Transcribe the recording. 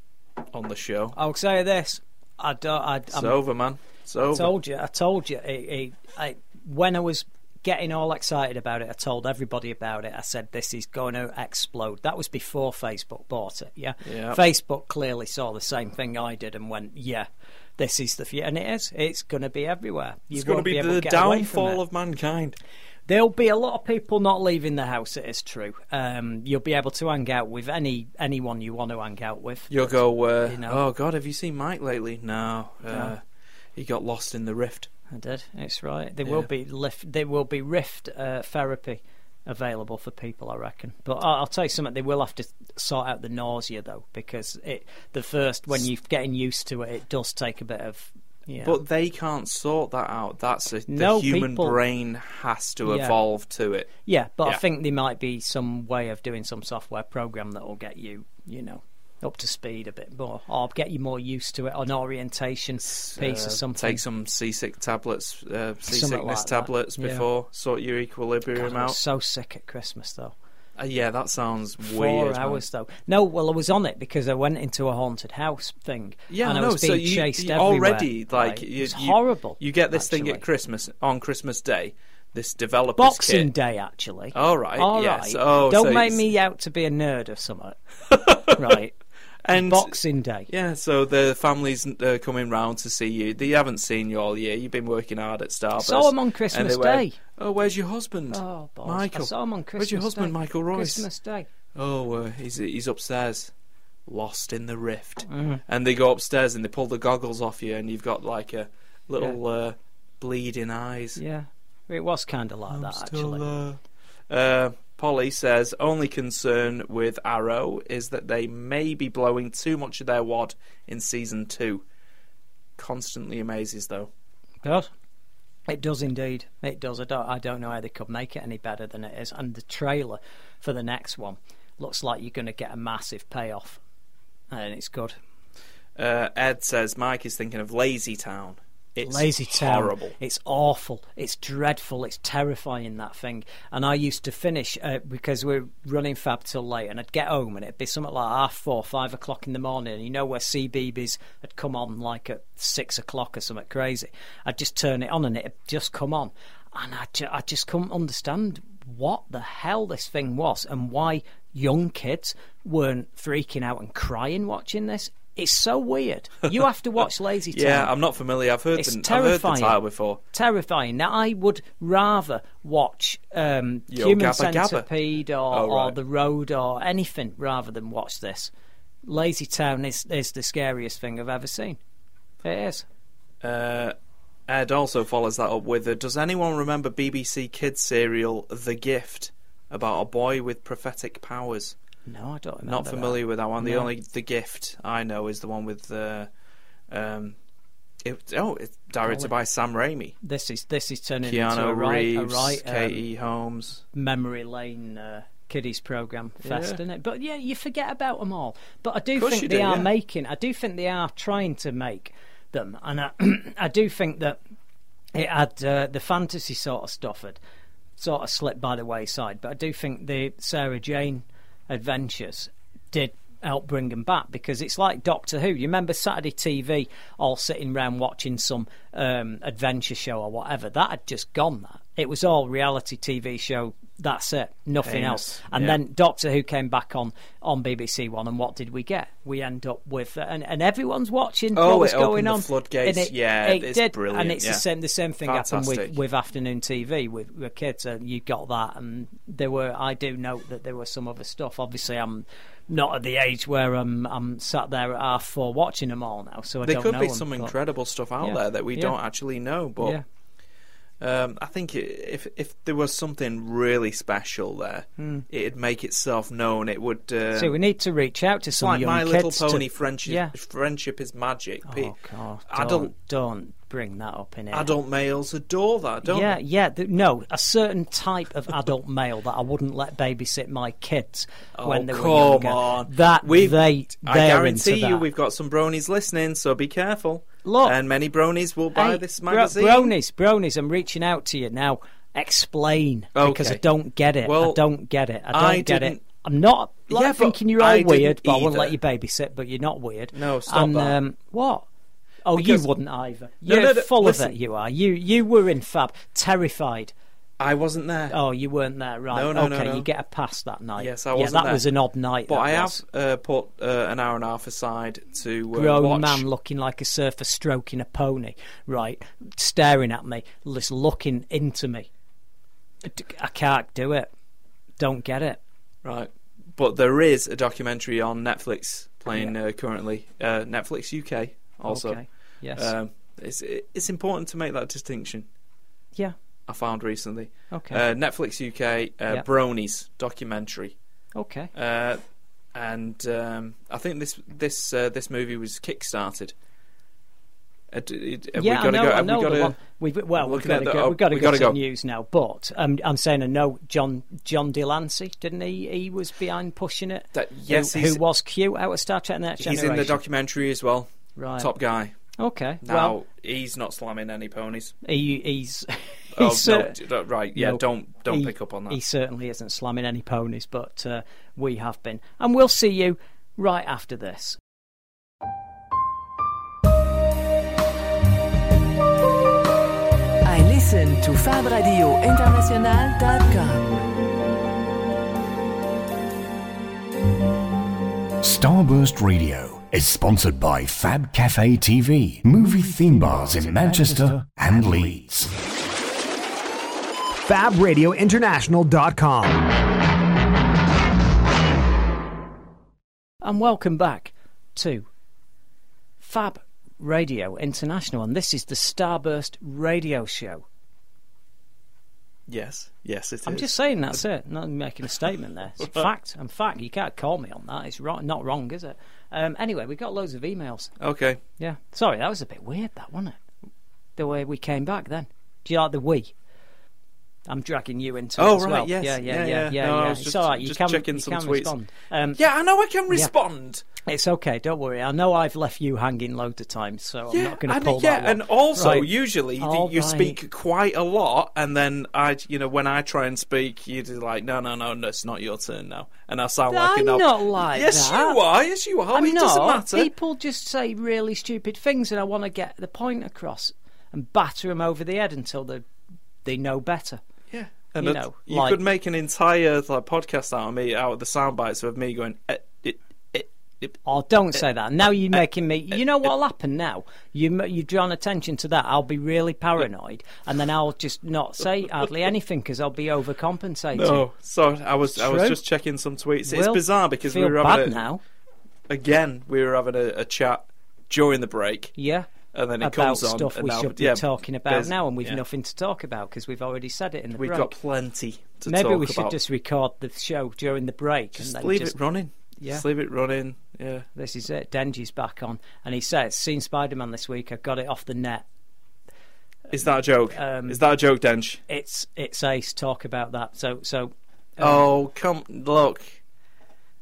on the show. I'll say this. I don't. I, It's I'm over, man. It's over. Um, I told you. I told you. It, it, I, when I was getting all excited about it, I told everybody about it. I said, "This is going to explode." That was before Facebook bought it. Yeah. Yeah. Facebook clearly saw the same thing I did and went, "Yeah, this is the future," and it is. It's going to be everywhere. You it's going to won't be, able the to get away from downfall it. of mankind. There'll be a lot of people not leaving the house. It is true. Um, you'll be able to hang out with any anyone you want to hang out with. You'll go, uh, You know. oh God, have you seen Mike lately? No, uh, he got lost in the rift. I did. It's right. There will Yeah. be lift. There will be rift uh, therapy available for people, I reckon. But I'll, I'll tell you something. They will have to sort out the nausea though, because it the first when you're getting used to it, it does take a bit of. Yeah. But they can't sort that out. That's a, No, the human people- brain has to Yeah. evolve to it. yeah, but I yeah. think there might be some way of doing some software program that will get you, you know, up to speed a bit more, or get you more used to it, an orientation piece Uh, or something. Take some seasick tablets, uh, Something seasickness like that. tablets Yeah. before sort your equilibrium God, I was out. so sick at Christmas though. Uh, yeah, that sounds four weird. man. hours though. No, well, I was on it because I went into a haunted house thing. Yeah, and I I know. was so being you, chased you everywhere. already like Right. you, it's you- horrible. You get this thing at actually. Christmas on Christmas Day. This developer's Boxing kit. Day, actually. All right, All yes. right. Oh, Don't so make it's- me out to be a nerd or something. right. and Boxing Day. Yeah, so the family's uh, coming round to see you. They haven't seen you all year. You've been working hard at Starbucks. Saw him on And they Christmas went, Day. Oh, where's your husband? Oh, balls. Michael. I saw him on Christmas Where's your husband, Day. Michael Royce? Christmas Day. Oh, uh, he's he's upstairs, lost in the rift. Mm-hmm. And they go upstairs and they pull the goggles off you, and you've got like a little uh, bleeding eyes. Yeah. It was kind of like that, actually. Uh, Polly says only concern with Arrow is that they may be blowing too much of their wad in season two. Constantly amazes though. Does. It does indeed. It does. I don't, I don't know how they could make it any better than it is. And the trailer for the next one looks like you're going to get a massive payoff. And it's good. Uh, Ed says Mike is thinking of Lazy Town. It's Lazy Town. Horrible. It's awful. It's dreadful. It's terrifying, that thing. And I used to finish uh, because we're running fab till late, and I'd get home and it'd be something like half four, five o'clock in the morning. And you know where CBBS had come on like at six o'clock or something crazy. I'd just turn it on and it'd just come on. And I, ju- I just couldn't understand what the hell this thing was and why young kids weren't freaking out and crying watching this. It's so weird. You have to watch Lazy Town Yeah, I'm not familiar. I've heard It's the, I've heard the terrifying. title before. terrifying. Now, I would rather watch um, Yo, Human Gabba Gabba. Centipede or, Oh, or right. The Road or anything rather than watch this. Lazy Town is, is the scariest thing I've ever seen. It is. Uh, Ed also follows that up with uh, Does anyone remember BBC Kids serial The Gift about a boy with prophetic powers? No, I don't remember. Not familiar with that one. The No. only The Gift I know is the one with the. Um, it, oh, it's directed by Sam Raimi. That. This is this is turning into a Keanu right, a Reeves, right um, Katie Holmes. memory lane uh, kiddies program fest, Yeah. isn't it? But yeah, you forget about them all. But I do course think you they do, are yeah. making. I do think they are trying to make them, and I, I do think that it had uh, the fantasy sort of stuff had sort of slipped by the wayside. But I do think the Sarah Jane adventures did help bring them back because it's like Doctor Who. You remember Saturday TV all sitting round watching some um, adventure show or whatever? That had just gone. That it was all reality TV show That's it. Nothing else. Famous, And yeah. then Doctor Who came back on on BBC One, and what did we get? We end up with uh, and, and everyone's watching Oh, what was it opened going the on. floodgates. And it- Yeah, it it's did. brilliant, And it's yeah. the same. The same thing happened with Fantastic. with afternoon TV with, with kids. And you got that, and there were. I do note that there was some other stuff. Obviously, I'm not at the age where I'm I'm sat there at half four watching them all now, so I There don't could know be them, some but- incredible stuff out Yeah. there that we Yeah. don't actually know, but Yeah. Um, I think i- if if there was something really special there, it'd make itself known. It would. Uh, Hmm. So we need to reach out to it's some like young My kids. Little to- Pony, friendship, Yeah. friendship is magic. Pe- Oh God! Adult Don't, don't bring that up in here. adult males adore that, don't yeah, they? yeah. Th- no, a certain type of adult male that I wouldn't let babysit my kids Oh, when they come were younger. on! That We've- they, I they're guarantee into you, that. we've got some bronies listening, so be careful. Look. and many bronies will buy Hey, this bro- magazine. bronies, bronies. I'm reaching out to you now. Explain because I Okay. don't get it. I Well, don't get it. I don't I get it. didn't- I'm not like Yeah, but thinking you're all I didn't weird, but I wouldn't let you either. babysit. But you're not weird. No, stop and, that. Um, what? Oh, Because- you wouldn't either. No, You're no, no, full listen. of it. You are. You you were in Fab, terrified. I wasn't there. Oh, you weren't there, right? No, no, no, okay, no. you get a pass that night. Yes, I yeah, wasn't that there. was an odd night. But that I was. have uh, put uh, an hour and a half aside to uh, grown watch. man looking like a surfer stroking a pony, right? Staring at me, just looking into me. I d- I can't do it. Don't get it. Right. But there is a documentary on Netflix playing uh, currently, uh, Netflix UK also. Okay. Yes. Um, it's it's important to make that distinction. yeah. I found recently. Okay. Uh, Netflix UK uh, Yep. Bronies documentary, okay. uh, and um, I think this this uh, this movie was kickstarted. Uh, d- d- have yeah, we gotta I know. go, I have know we the gotta, one. We've, well, we've looking got at to the- go. oh, we've got to we go gotta to go. news now. But um, I'm saying I know John John Delancey didn't he? He was behind pushing it. That- Who- yes, who, he's- was Q out of Star Trek: The Next He's Generation? in the documentary as well. Right. Top guy. Okay. Now Well, he's not slamming any ponies. he, he's. Oh he's no, uh, d- d- right? Yeah, No, don't don't he- pick up on that. He certainly isn't slamming any ponies, but uh, we have been. And we'll see you right after this. I listen to FabRadioInternational.com. Starburst Radio is sponsored by Fab Cafe TV, movie theme bars in Manchester and Leeds. FabRadioInternational.com. And welcome back to Fab Radio International. And this is the Starburst Radio Show. Yes, yes, it is. I'm just saying that's it. Not making a statement there. It's fact. In fact, you can't call me on that. It's wrong, not wrong, is it? Um, anyway, we got loads of emails. okay. Yeah. Sorry, that was a bit weird, that wasn't it? The way we came back then. Do you like the we? I'm dragging you into it Oh, as right, well. yes. Yeah, yeah, yeah, Yeah, yeah. yeah. No, I was It's just- all right. You just can, checking you some can tweets. respond. Um, Yeah, I know I can respond. It's okay. Don't worry. I know I've left you hanging loads of times, so I'm yeah, not going to and, pull yeah, that. one. and also Right. usually th- All you right. speak quite a lot, and then I, you know, when I try and speak, you're just like, no, no, no, no, it's not your turn now, and I sound like I'm an ob- not like Yes, that. you are. Yes, you are. I'm Oh, it not. doesn't matter. People just say really stupid things, and I want to get the point across and batter them over the head until they they know better. Yeah, and you it- know, you like- could make an entire like podcast out of me, out of the sound bites of me going. Eh, it, it, it. Oh, Uh, don't say that. Now you're making me. You know what'll happen now? You, m- you've drawn attention to that. I'll be really paranoid, and then I'll just not say hardly anything because I'll be overcompensating. No, so I was I was True. just checking some tweets. it's Will bizarre because we feel were bad having a, now. again we were having a, a chat during the break. Yeah. uh, and then it about comes on, stuff and we now- should be yeah, talking about there's- now, and we've yeah. nothing to talk about because we've already said it in the We've break. got plenty to Maybe talk we should about. just record the show during the break and Just then leave just it running. Yeah. Just leave it running. Yeah. This is it. Denji's back on, and he says, "Seen Spider-Man this week. I got it off the net. Is that a joke? Um, Is that a joke, Dench? It's it's ace. Talk about that. So so oh, come look.